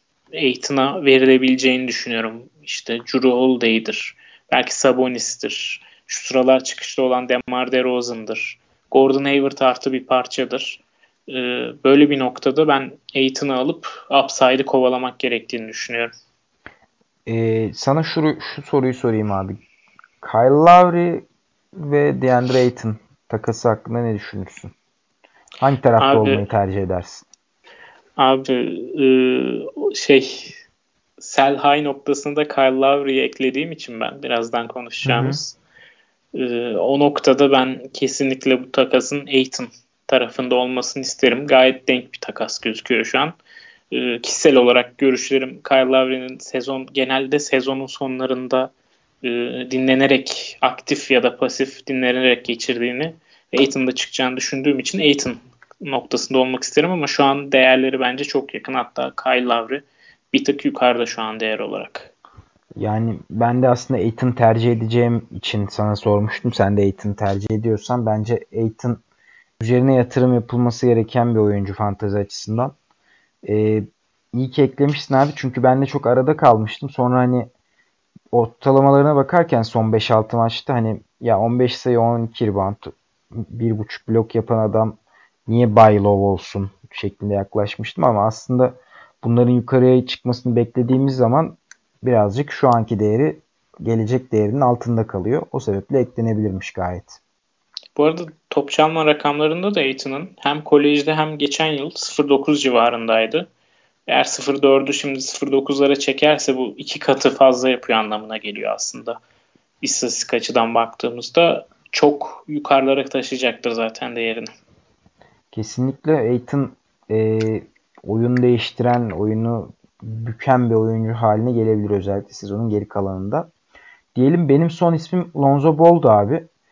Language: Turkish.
Aiton'a verilebileceğini düşünüyorum. İşte Drew Holiday'dir. Belki Sabonis'tir. Şu sıralar çıkışta olan DeMar DeRozan'dır. Gordon Hayward artı bir parçadır. Ee, böyle bir noktada ben Aiton'u alıp upside'ı kovalamak gerektiğini düşünüyorum. Ee, sana şu, şu soruyu sorayım abi. Kyle Lowry ve DeAndre Ayton takası hakkında ne düşünürsün? Hangi tarafta abi, olmayı tercih edersin? Abi e, şey sell high noktasında Kyle Lowry'i eklediğim için ben birazdan konuşacağımız. E, o noktada ben kesinlikle bu takasın Aiton tarafında olmasını isterim. Gayet denk bir takas gözüküyor şu an. E, kişisel olarak görüşlerim Kyle Lowry'nin sezon genelde sezonun sonlarında e, dinlenerek aktif ya da pasif dinlenerek geçirdiğini ve Aiton'da çıkacağını düşündüğüm için Aiton noktasında olmak isterim ama şu an değerleri bence çok yakın. Hatta Kyle Lowry bir tık yukarıda şu an değer olarak. Yani ben de aslında Aiton tercih edeceğim için sana sormuştum. Sen de Aiton tercih ediyorsan bence Aiton üzerine yatırım yapılması gereken bir oyuncu fantezi açısından. Ee, iyi ki eklemişsin abi çünkü ben de çok arada kalmıştım. Sonra hani ortalamalarına bakarken son 5-6 maçta hani ya 15 sayı 12 rebound 1.5 blok yapan adam niye buy low olsun şeklinde yaklaşmıştım ama aslında bunların yukarıya çıkmasını beklediğimiz zaman birazcık şu anki değeri gelecek değerinin altında kalıyor. O sebeple eklenebilirmiş gayet. Bu arada top çalma rakamlarında da Aiton'un hem kolejde hem geçen yıl 0.9 civarındaydı. Eğer 0.4'ü şimdi 0.9'lara çekerse bu iki katı fazla yapıyor anlamına geliyor aslında. İstatistik açıdan baktığımızda çok yukarılara taşıyacaktır zaten değerini. Kesinlikle Aiton e, oyun değiştiren, oyunu büken bir oyuncu haline gelebilir özellikle sezonun geri kalanında. Diyelim benim son ismim Lonzo Ball'du abi.